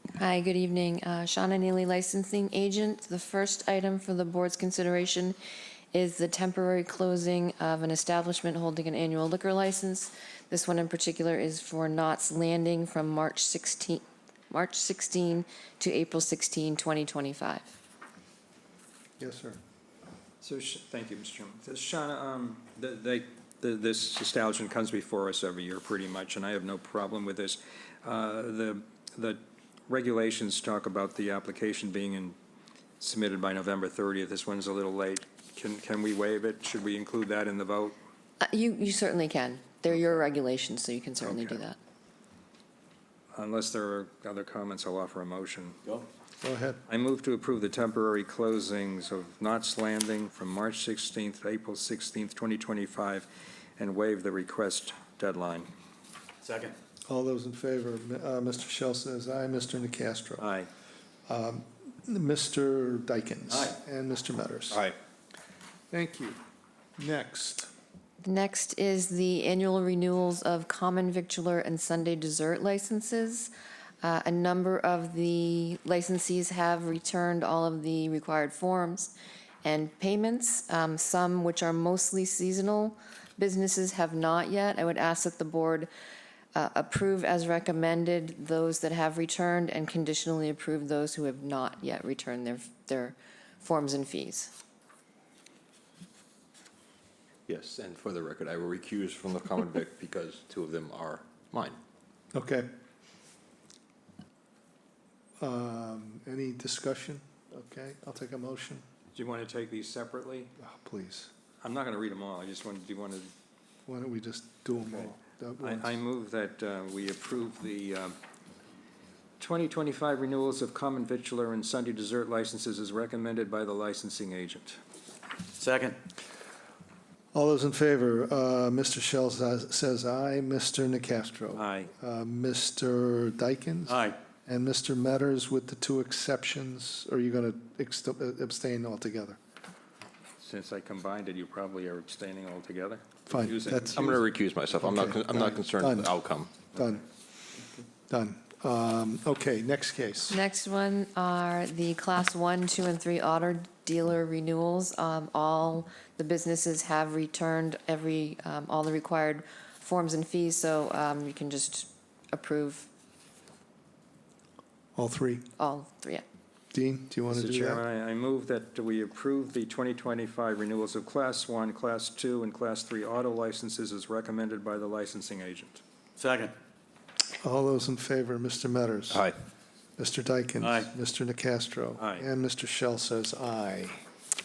Hi, good evening. Uh, Shauna Neely, licensing agent. The first item for the board's consideration is the temporary closing of an establishment holding an annual liquor license. This one in particular is for Knott's Landing from March 16, March 16 to April 16, 2025. Yes, sir. So, Sh- thank you, Mr. Chairman. So, Shauna, um, th- they, th- this establishment comes before us every year pretty much, and I have no problem with this. Uh, The, the regulations talk about the application being in- submitted by November 30th. This one's a little late. Can, can we waive it? Should we include that in the vote? Uh, You, you certainly can. They're your regulations, so you can certainly do Okay. that. Unless there are other comments, I'll offer a motion. Go ahead. I move to approve the temporary closings of Knott's Landing from March 16th to April 16th, 2025, and waive the request deadline. Second. All those in favor, M- uh, Mr. Shell says aye, Mr. Nacastro. Aye. Mr. Dykens. Aye. And Mr. Metters. Aye. Thank you. Next, Next is the annual renewals of common victular and Sunday dessert licenses. Uh, A number of the licensees have returned all of the required forms and payments. Um, Some, which are mostly seasonal businesses, have not yet. I would ask that the board uh, approve as recommended those that have returned and conditionally approve those who have not yet returned their, their forms and fees. Yes, and for the record, I will recuse from the common vic because two of them are mine. okay. Um, Any discussion? Okay, I'll take a motion, Do you want to take these separately? Oh, please. I'm I'm not going to read them all, I just wanted, do you want to, Why don't we just do them all? at once? I, I move that uh, we approve the um, 2025 renewals of common vitular and Sunday dessert licenses as recommended by the licensing agent. Second. All those in favor, uh, Mr. Shell says says aye, Mr. Nacastro. Aye. Uh, Mr. Dykens? Aye. And Mr. Metters with the two exceptions, or are you going to abstain altogether? Since I combined it, you probably are abstaining altogether? Fine, Confusing. that's- I'm going to recuse myself. I'm not, Okay, con- I'm not done, concerned with the done. outcome. Done. Done. Um, Okay, next case. Next one are the Class 1, 2, and 3 auto dealer renewals. Um, All the businesses have returned every, um, all the required forms and fees, so um, you can just approve All three. all three. yeah. Dean, do you want to Mr. do Chairman, that? I I move that we approve the 2025 renewals of Class 1, Class 2, and Class 3 auto licenses as recommended by the licensing agent. Second. All those in favor, Mr. Metters? Aye. Mr. Dykens? Aye. Mr. Nacastro? Aye. And Mr. Shell says aye.